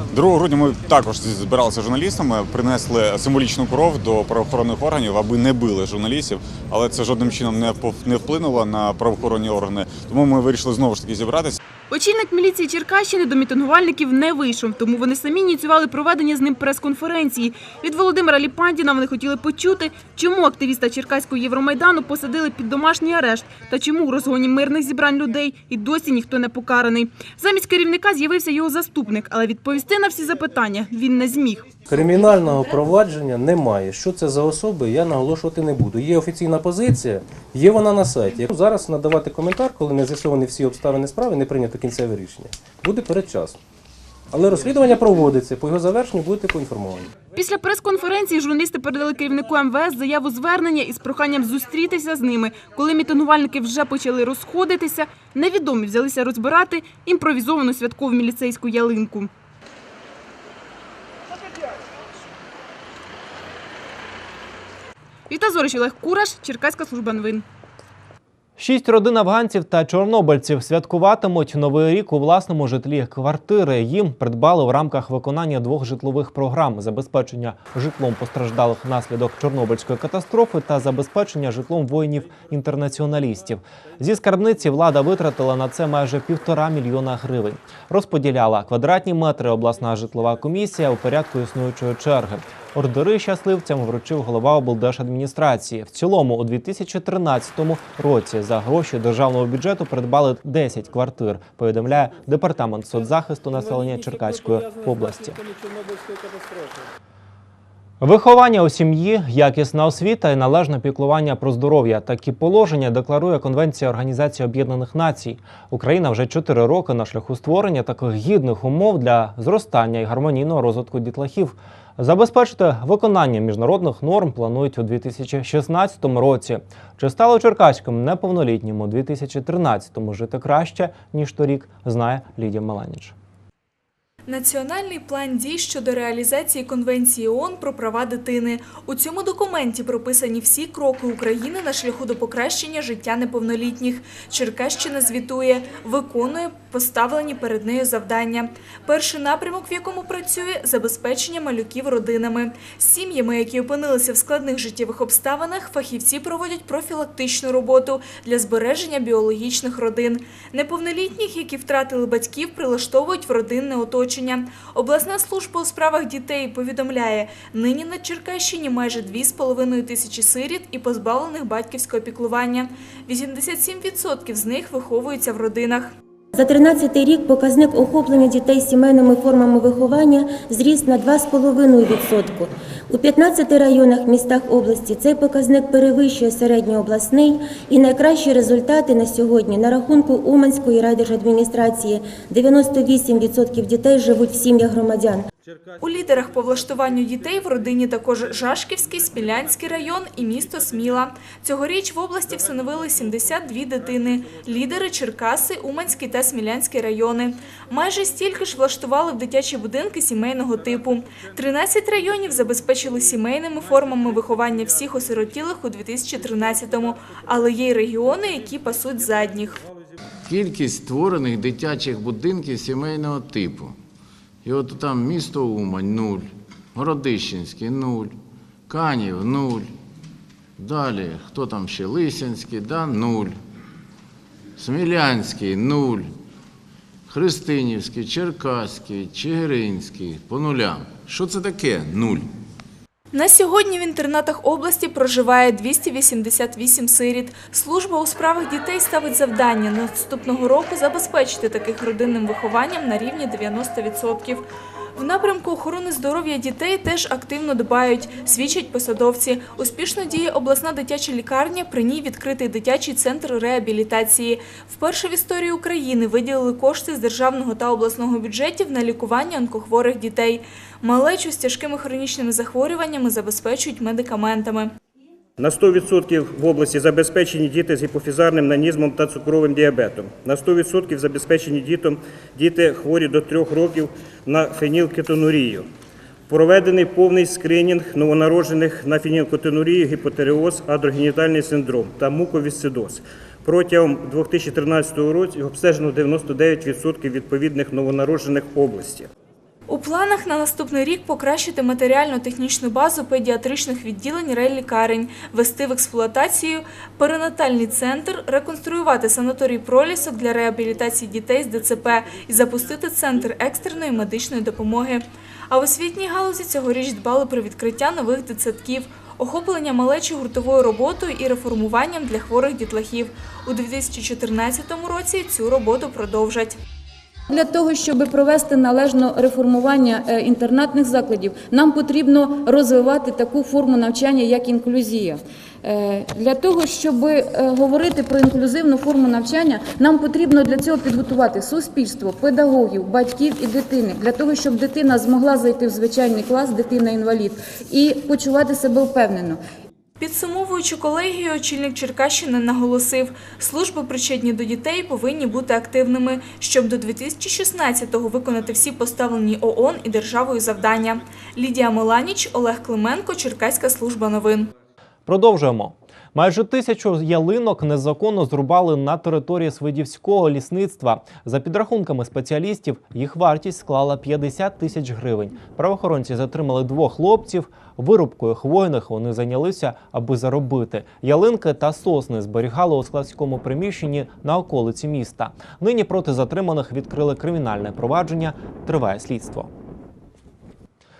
2 грудня ми також збиралися журналістами, принесли символічну кров до правоохоронних органів, аби не били журналістів, але це жодним чином не вплинуло на правоохоронні органи. Тому ми вирішили знову ж таки зібратися. Очільник міліції Черкащини до мітингувальників не вийшов, тому вони самі ініціювали проведення з ним прес-конференції. Від Володимира Ліпандіна вони хотіли почути, чому активіста Черкаського Євромайдану посадили під домашній арешт та чому у розгоні мирних зібрань людей і досі ніхто не покараний. Замість керівника з'явився його заступник, але відповісти на всі запитання він не зміг. Кримінального провадження немає. Що це за особи, я наголошувати не буду. Є офіційна позиція, є вона на сайті. Зараз надавати коментар, коли не з'ясовані всі обставини справи, не прийнято кінцеве рішення. Буде передчасно. Але розслідування проводиться, по його завершенню будете поінформовані. Після прес-конференції журналісти передали керівнику МВС заяву звернення із проханням зустрітися з ними. Коли мітингувальники вже почали розходитися, невідомі взялися розбирати імпровізовану святкову міліцейську ялинку. Віта Зорич, Олег Кураш, Черкаська служба новин. Шість родин афганців та чорнобильців святкуватимуть новий рік у власному житлі квартири. Їм придбали в рамках виконання двох житлових програм: забезпечення житлом постраждалих внаслідок чорнобильської катастрофи та забезпечення житлом воїнів-інтернаціоналістів. Зі скарбниці влада витратила на це майже півтора мільйона гривень. Розподіляла квадратні метри обласна житлова комісія у порядку існуючої черги. Ордери щасливцям вручив голова облдержадміністрації. В цілому у 2013 році за гроші державного бюджету придбали 10 квартир. Повідомляє департамент соцзахисту населення Черкаської області. Виховання у сім'ї, якісна освіта і належне піклування про здоров'я. Такі положення декларує Конвенція Організації Об'єднаних Націй. Україна вже 4 роки на шляху створення таких гідних умов для зростання і гармонійного розвитку дітлахів. Забезпечити виконання міжнародних норм планують у 2016 році. Чи стало черкаським неповнолітнім у 2013-му жити краще ніж торік, знає Лідія Маланіч. Національний план дій щодо реалізації Конвенції ООН про права дитини. У цьому документі прописані всі кроки України на шляху до покращення життя неповнолітніх. Черкащина звітує, виконує поставлені перед нею завдання. Перший напрямок, в якому працює, забезпечення малюків родинами. З сім'ями, які опинилися в складних життєвих обставинах, фахівці проводять профілактичну роботу для збереження біологічних родин. Неповнолітніх, які втратили батьків, прилаштовують в родинне оточення. Обласна служба у справах дітей повідомляє, нині на Черкащині майже 2,5 тисячі сиріт і позбавлених батьківського піклування. 87% з них виховуються в родинах. За 13 рік показник охоплення дітей сімейними формами виховання зріс на 2,5%. У 15 районах містах області цей показник перевищує середньообласний і найкращі результати на сьогодні на рахунку Уманської райдержадміністрації 98% дітей живуть в сім'ях громадян. У лідерах по влаштуванню дітей в родині також Жашківський, Смілянський район і місто Сміла. Цьогоріч в області встановили 72 дитини. Лідери Черкаси, Уманський та Смілянський райони. Майже стільки ж влаштували в дитячі будинки сімейного типу. 13 районів забезпечили сімейними формами виховання всіх осиротілих у 2013-му. Але є й регіони, які пасуть задніх. Кількість створених дитячих будинків сімейного типу. І от там місто Умань нуль, Городищенський нуль, Канів нуль. Далі, хто там ще? Лисянський, да, нуль. Смілянський нуль. Христинівський, Черкаський, Чигиринський, по нулям. Що це таке нуль? На сьогодні в інтернатах області проживає 288 сиріт. Служба у справах дітей ставить завдання наступного року забезпечити таких родинним вихованням на рівні 90%. В напрямку охорони здоров'я дітей теж активно дбають, свідчать посадовці. Успішно діє обласна дитяча лікарня, при ній відкритий дитячий центр реабілітації. Вперше в історії України виділили кошти з державного та обласного бюджетів на лікування онкохворих дітей. Малечу з тяжкими хронічними захворюваннями забезпечують медикаментами. На 100% в області забезпечені діти з гіпофізарним нанізмом та цукровим діабетом. На 100% забезпечені дітом діти хворі до 3 років на фенілкетонурію. Проведений повний скринінг новонароджених на фенілкетонурію, гіпотереоз, адрогенітальний синдром та муковісцидоз. Протягом 2013 року обстежено 99% відповідних новонароджених області. У планах на наступний рік покращити матеріально-технічну базу педіатричних відділень релікарень, ввести в експлуатацію перинатальний центр, реконструювати санаторій пролісок для реабілітації дітей з ДЦП і запустити центр екстреної медичної допомоги. А в освітній галузі цьогоріч дбали про відкриття нових дитсадків, охоплення малечі гуртовою роботою і реформуванням для хворих дітлахів. У 2014 році цю роботу продовжать. Для того, щоб провести належне реформування е, інтернатних закладів, нам потрібно розвивати таку форму навчання, як інклюзія. Е, Для того, щоб е, говорити про інклюзивну форму навчання, нам потрібно для цього підготувати суспільство, педагогів, батьків і дитини, для того, щоб дитина змогла зайти в звичайний клас, дитина-інвалід, і почувати себе впевнено. Підсумовуючи колегію, очільник Черкащини наголосив, служби причетні до дітей повинні бути активними, щоб до 2016-го виконати всі поставлені ООН і державою завдання. Лідія Меланіч, Олег Клименко, Черкаська служба новин. Продовжуємо. Майже тисячу ялинок незаконно зрубали на території Свидівського лісництва. За підрахунками спеціалістів, їх вартість склала 50 тисяч гривень. Правоохоронці затримали двох хлопців. Вирубкою хвойних вони зайнялися, аби заробити. Ялинки та сосни зберігали у складському приміщенні на околиці міста. Нині проти затриманих відкрили кримінальне провадження. Триває слідство.